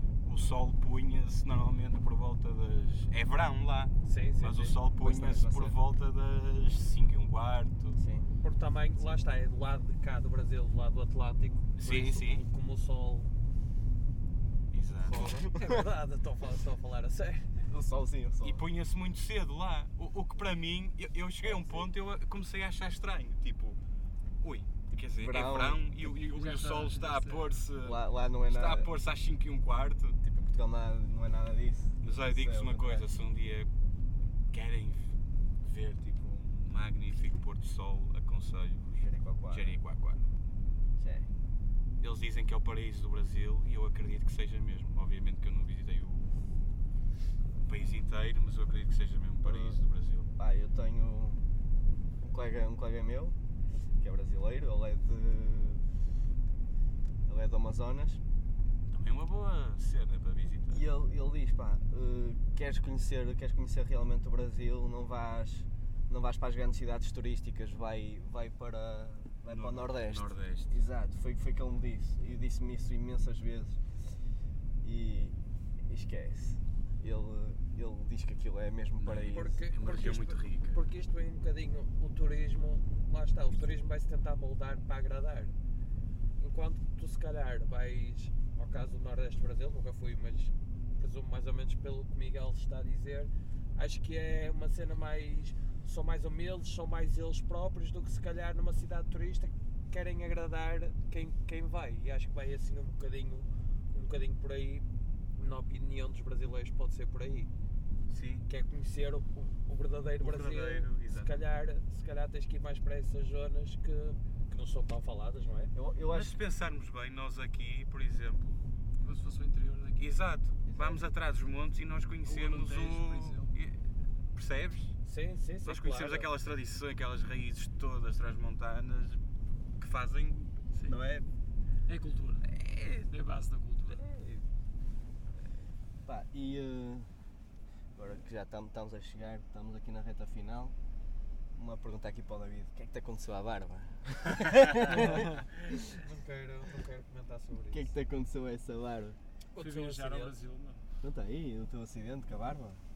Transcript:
o sol punha-se normalmente por volta das. É verão lá, Sim, sim. mas o sim. sol Pois também punha-se vai por ser. volta das 5 e um quarto. Sim. Porque também, lá está, é do lado de cá do Brasil, do lado do Atlântico. por Sim, isso, sim. Como o sol Exato. rola. É verdade, estou a falar, estou a falar a sério. O solzinho, o sol. E punha-se muito cedo lá. O, o que para mim, eu, eu cheguei a um ponto eu comecei a achar estranho. Tipo, ui, quer dizer, Verão. é verão e, o- e o- Já e o está, sol está já a está. pôr-se. Lá, lá não é Está a nada. pôr-se às 5 e um quarto. Tipo, em Portugal nada, não é nada disso. Mas olha, digo-vos Isso é uma o contrário. coisa, se um dia querem ver tipo um magnífico pôr do sol, aconselho-vos Jericoacoara. Jericoacoara. Jeri. Eles dizem que é o paraíso do Brasil e eu acredito que seja mesmo. Obviamente que eu não visitei o, o país inteiro, mas eu acredito que seja mesmo o paraíso do Brasil. Pá, eu tenho um colega, um colega meu, que é brasileiro, ele é de. Ele é do Amazonas. Também é uma boa cena para visitar. E ele, ele diz, pá, eh, queres conhecer, queres conhecer realmente o Brasil, não vais, não vais para as grandes cidades turísticas, vai, vai para, vai para o No- Nordeste. Nordeste. Exato, foi, foi que ele me disse. E disse-me isso imensas vezes. E esquece. Ele, ele diz que aquilo é mesmo Não, paraíso. é uma região muito rica. Porque isto é um bocadinho o turismo, lá está, o turismo vai-se tentar moldar para agradar. Enquanto que tu se calhar vais ao caso do Nordeste do Brasil, nunca fui, mas presumo mais ou menos pelo que o Miguel está a dizer, acho que é uma cena mais. são mais humildes, são mais eles próprios do que se calhar numa cidade turista que querem agradar quem, quem vai. E acho que vai assim um bocadinho, um bocadinho por aí, na opinião dos brasileiros pode ser por aí Sim. que é conhecer o, o- o verdadeiro O Brasil. verdadeiro, se, exato. calhar, se calhar tens que ir mais para essas zonas que, que não são tão faladas, não é? Eu, eu Mas acho se pensarmos bem, nós aqui, por exemplo, Como se fosse o interior daqui. Exato. Vamos atrás dos montes e nós conhecemos Alentejo, por o. exemplo. e- Percebes? Sim, sim, sim. nós conhecemos claro. aquelas tradições, aquelas raízes todas transmontanas que fazem. Sim. Não é? É cultura. É. É a base da cultura. Pá, e eh, agora que já estamos, estamos a chegar, estamos aqui na reta final. Uma pergunta aqui para o David: o que é que te aconteceu à barba? Não quero, não quero comentar sobre O que é que isso. te aconteceu a essa barba? Fui Aconteceu um viajar ao acidente. Brasil, mano. Não está aí o teu acidente com a barba?